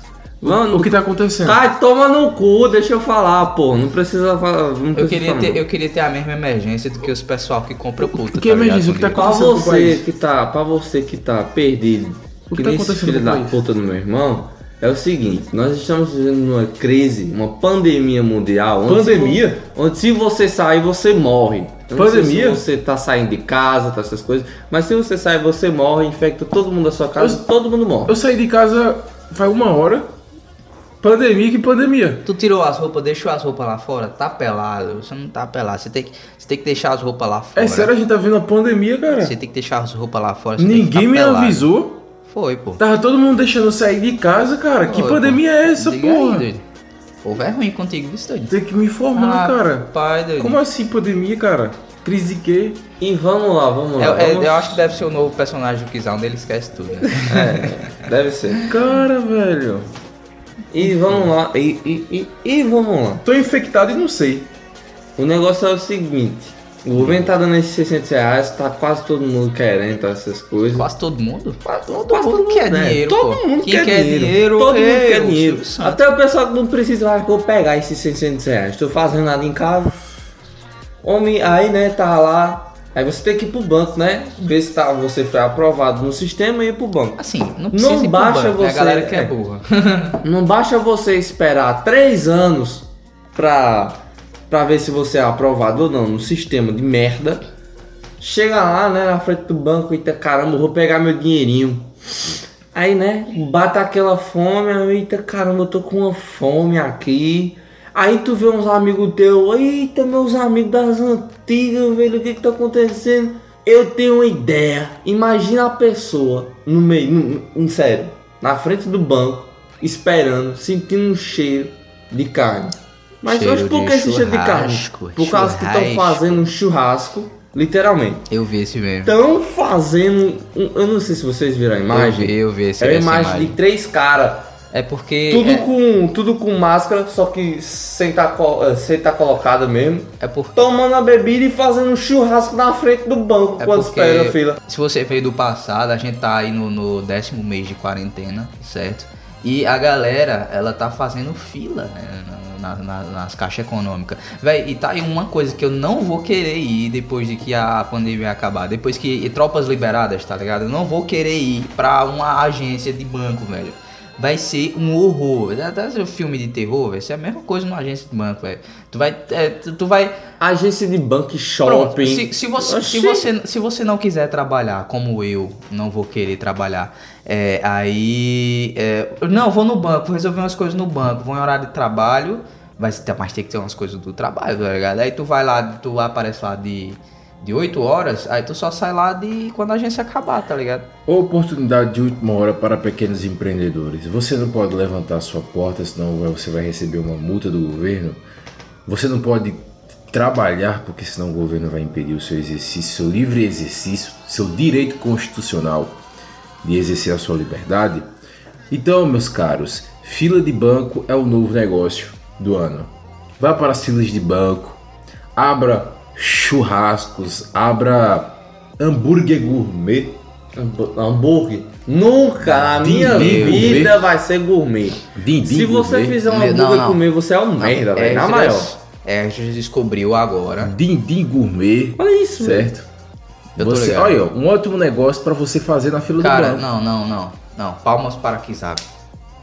Mano, O que tá acontecendo? Cai, toma no cu, deixa eu falar, pô. Não precisa falar. Não tá precisa Eu queria, falar, ter, não. eu queria ter a mesma emergência do que os pessoal que compra puta. que tá ligado, emergência? O que tá comigo? Pra acontecendo com o você país? que tá. Pra você que tá perdido, O que que tá nem esse acontecendo filho com o da país? puta do meu irmão, é o seguinte, nós estamos vivendo uma crise, uma pandemia mundial. onde- Pandemia? Onde se você sair, você morre. Eu não sei Pandemia? se você tá saindo de casa, tá essas coisas, mas se você sair, você morre, infecta todo mundo da sua casa, Eu- todo mundo morre. Eu saí de casa faz uma hora. Pandemia, que pandemia? Tu tirou as roupas, deixou as roupas lá fora, tá pelado. Você não tá pelado. Você tem que, você tem que deixar as roupas lá fora. É sério, a gente tá vendo a pandemia, É. cara. Você tem que deixar as roupas lá fora. você tem que né? Ninguém tá me pelado. avisou. Foi, pô. Tá Tava todo mundo deixando eu sair de casa, cara. Que Foi, pandemia pô. é essa, Diga aí, porra? doido. Povo é ruim contigo, isso doido. Tem que me informar, cara. Pai, doido. Como assim pandemia, cara? Crise de quê? E vamos lá, vamos lá. É, Eu, eu- é? vamos- é? eu acho que deve ser o novo personagem do Kizão, ele esquece tudo. Né? É, deve ser. Cara, velho. E vamos lá, e- e, e, e vamos lá. Tô infectado e não sei. O negócio é o seguinte: o governo tá dando esses 600 reais, tá quase todo mundo querendo tá, essas coisas. Quase todo mundo? Quase quase todo mundo quer né? dinheiro, Todo pô. mundo Quem quer, quer dinheiro. dinheiro Todo é mundo quer o dinheiro. Silvio Santos. Até o pessoal que não precisa vai vou pegar esses 600 reais. Tô fazendo nada em casa. Homem, aí né, tá lá. Aí você tem que ir pro banco, né? Ver se tá, você foi aprovado no sistema e ir pro banco. Assim, não precisa ir pro baixa banco, né? A você- galera que é é. burra. Não basta você esperar três anos pra, pra ver se você é aprovado ou não no sistema de merda. Chega lá, né, na frente do banco, eita caramba, eu vou pegar meu dinheirinho. Aí, né, bate aquela fome, aí, eita caramba, eu tô com uma fome aqui. Aí tu vê uns amigos teus, eita meus amigos das antigas, velho, o que que tá acontecendo? Eu tenho uma ideia. Imagina a pessoa no meio, no, em sério, na frente do banco, esperando, sentindo um cheiro de carne. Mas Cheiro hoje por de que esse cheiro de carne? churrasco, Por causa que estão churrasco. fazendo um churrasco, literalmente. Eu vi esse mesmo. Estão fazendo. um- eu não sei se vocês viram a eu imagem. vi, eu vi esse, é uma essa imagem, de três caras. É porque. Tudo, é, com, tudo com máscara, só que sem tá, co- eh, sem tá colocada mesmo. é porque. Tomando a bebida e fazendo um churrasco na frente do banco É quando porque- espera a fila. Se você veio do passado, a gente tá aí no, no décimo mês de quarentena, certo? E a galera, ela tá fazendo fila né, na- na- na- nas caixas econômicas. Véi, e tá aí uma coisa que eu não vou querer ir depois de que a pandemia acabar. Depois que e tropas liberadas, tá ligado? Eu não vou querer ir pra uma agência de banco, velho. Vai ser um horror. Até se o filme de terror, vai ser a mesma coisa numa agência de banco, velho. Tu vai. é, tu- tu vai Agência de banco e Pronto, shopping. se, se você, se, Oxi. você, se você não quiser trabalhar, como eu não vou querer trabalhar, é, aí. é, não, vou no banco, vou resolver umas coisas no banco, vou em horário de trabalho, mas, tem- mas tem que ter umas coisas do trabalho, tá ligado? Aí tu vai lá, tu aparece lá de, de 8 horas, aí tu só sai lá de quando a agência acabar, tá ligado? Oportunidade de última hora para pequenos empreendedores. Você não pode levantar sua porta, senão vai- você vai receber uma multa do governo. Você não pode trabalhar, porque senão o governo vai impedir o seu exercício, seu livre exercício, seu direito constitucional de exercer a sua liberdade. Então, meus caros, fila de banco é o novo negócio do ano. Vá para as filas de banco, abra churrascos, abra hambúrguer gourmet. Hambú- um Hambúrguer? Nunca! A minha Dinheiro, vida gourmet. vai ser gourmet. Dindim Se você gourmet. fizer um Não, hambúrguer não. comigo, você é um merda, velho. Na maior. É, a gente descobriu agora. Dindim gourmet, Olha isso, velho. certo? Eu tô Você, ligado. olha, um ótimo negócio pra você fazer na fila Cara, do banco. não, não, não. Não, palmas para Kizabe.